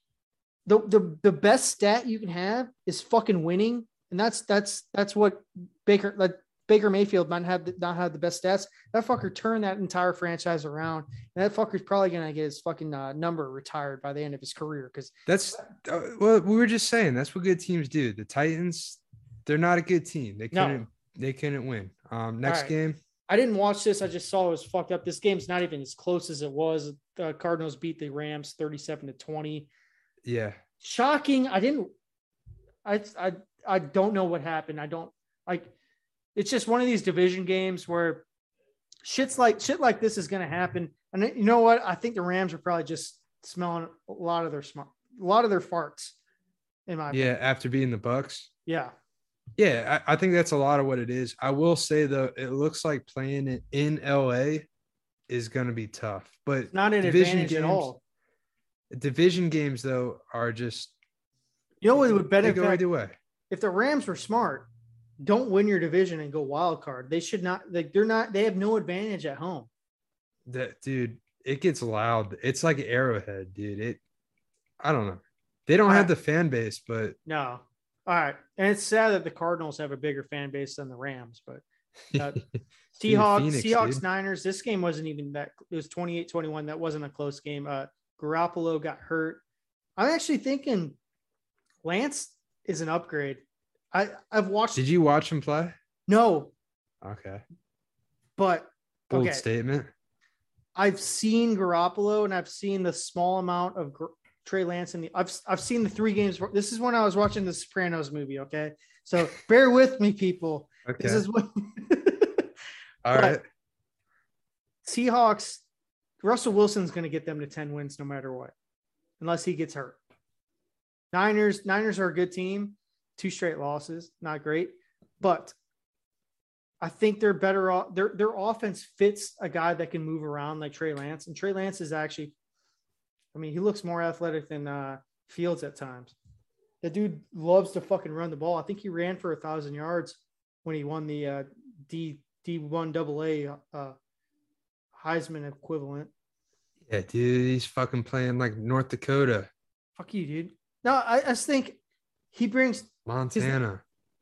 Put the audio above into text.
The, the the best stat you can have is fucking winning, and that's that's that's what Baker like Baker Mayfield might have the, not have the best stats. That fucker turned that entire franchise around, and that fucker's probably gonna get his fucking uh, number retired by the end of his career because That's uh, well, we were just saying that's what good teams do. The Titans, they're not a good team. They couldn't they couldn't win. Um next right. game, I didn't watch this. I just saw it was fucked up. This game's not even as close as it was. The Cardinals beat the Rams 37 to 20. yeah. shocking. I didn't. I I I don't know what happened. I don't like. It's just one of these division games where shit's like shit like this is going to happen. And you know what? I think the Rams are probably just smelling a lot of their smart, a lot of their farts. In my Yeah, opinion. after beating the Bucks. yeah. Yeah, I, I think that's a lot of what it is. I will say though, it looks like playing it in LA is gonna be tough. But Not an Division advantage at games, all. division games though are just You know what would they go benefit either way. if the Rams were smart? Don't win your division and go wild card. They should not. Like they're not. They have no advantage at home. That dude, it gets loud. It's like Arrowhead, dude. It I don't know. They don't have the fan base, but No. All right. And it's sad that the Cardinals have a bigger fan base than the Rams, but Uh, Seahawks, Phoenix, Seahawks, dude. Niners. This game wasn't even that. It was 28 21. That wasn't a close game. Uh, Garoppolo got hurt. I'm actually thinking Lance is an upgrade. I, I've watched, Did you watch him play? no, Okay. but Bold okay. statement. I've seen Garoppolo and I've seen the small amount of Trey Lance in the. I've I've seen the three games. This is when I was watching the Sopranos movie. Okay, so bear with me, people. Okay. This is what All right. Seahawks. Russell Wilson's going to get them to ten wins no matter what, unless he gets hurt. Niners. Niners are a good team. Two straight losses, not great, but I think they're better off. Their their offense fits a guy that can move around like Trey Lance, and Trey Lance is actually, I mean, he looks more athletic than uh, Fields at times. The dude loves to fucking run the ball. I think he ran for a thousand yards when he won the uh, D D one double A uh, Heisman equivalent. Yeah, dude, he's fucking playing like North Dakota, Fuck you, dude. No, I, I just think he brings. Montana.